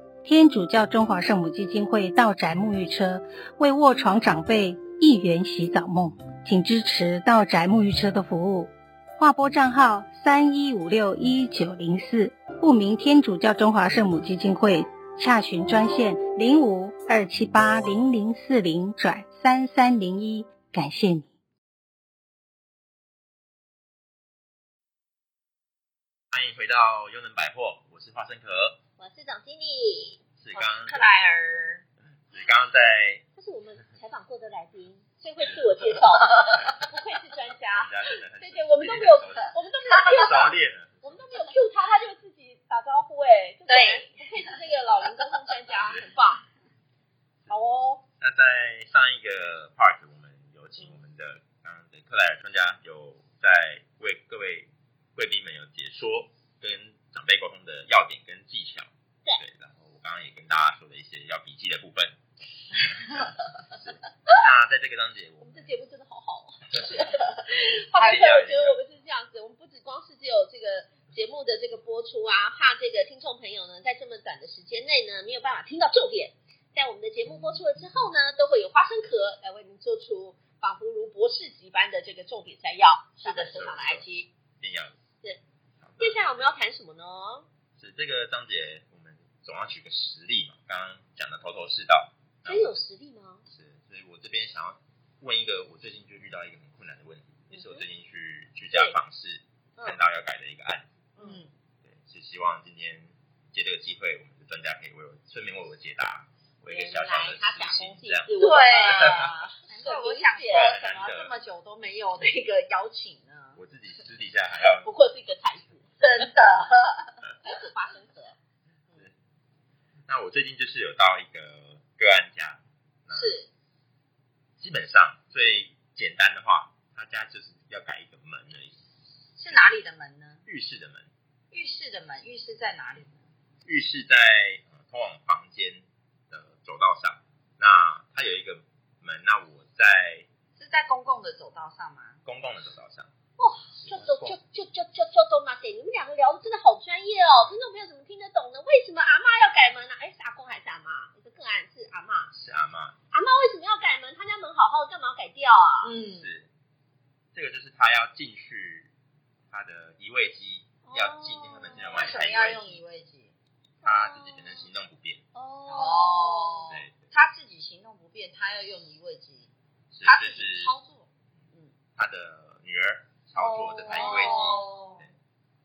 天主教中华圣母基金会道宅沐浴车为卧床长辈一元洗澡梦，请支持道宅沐浴车的服务。划拨账号三一五六一九零四，户名天主教中华圣母基金会，洽询专线零五二七八零零四零转三三零一。感谢你。欢迎回到优能百货，我是花生壳，我是总经理，是刚刚克莱尔，是刚刚在这是我们采访过的来宾，最会自我介 绍的，不愧是专家。大家真的很对对，我们都没有，我们都没有 Q 熟他，练了，我们都没有 Q 他，他就自己打招呼哎、这种人对，不愧是这个老龄沟通专家，很棒。好哦，那在上一个 part，我们有请我们的刚刚的克莱尔专家有在为各位贵宾们有解说跟长辈沟通的要点跟技巧。对然后我刚刚也跟大家说了一些要笔记的 部分。是那在这个章节，我我们这们节目真的好好哦。话题我觉得我们是这样子，我们不只光是只有这个节目的这个播出啊，怕这个听众朋友呢在这么短的时间内呢没有办法听到重点。在我们的节目播出了之后呢，都会有花生壳来为您做出仿佛如博士级般的这个重点摘要。是的上了的 IG。一定要是好的接下来我们要谈什么呢？是这个章节，我们总要举个实例嘛，刚刚讲的头头是道。真有实力吗？是，所以我这边想要问一个，我最近就遇到一个很困难的问题，也是我最近去居家访视嗯看到要改的一个案子。嗯，对，是希望今天借这个机会，我们的专家可以为我顺便为我解答我一个原小小来的他假事公济情，这样私，对啊啊，难怪对，我我想想说说，怎怎么么这这么么久都没有那个邀请呢？我自己私底下还 要不愧是一个才子，真的，才子花生壳。那我最近就是有到一个个案家，那是基本上最简单的话，他家就是要改一个门而已，是哪里的门呢？浴室的门，浴室的门，浴室在哪里呢？浴室在、呃、通往房间的走道上，那它有一个门，那我在是在公共的走道上吗？公共的走道上。哇，就就就就就就就都拿给你们两个聊的真的好专业哦，听众朋友怎么听得懂呢？为什么阿妈要改门呢、哎，是阿公还是阿妈？你的个案是阿妈，是阿妈，阿妈为什么要改门？她家门好好的，干嘛要改掉啊？嗯，是这个就是他要进去他的移位机，要进哦他本身要为买什台么要移用位移机，位机？他自己可能行动不便，哦哦，对，他自己行动不便，他要用移位机，是他就自己是操作。嗯，他的女儿操作这台移位机，哦对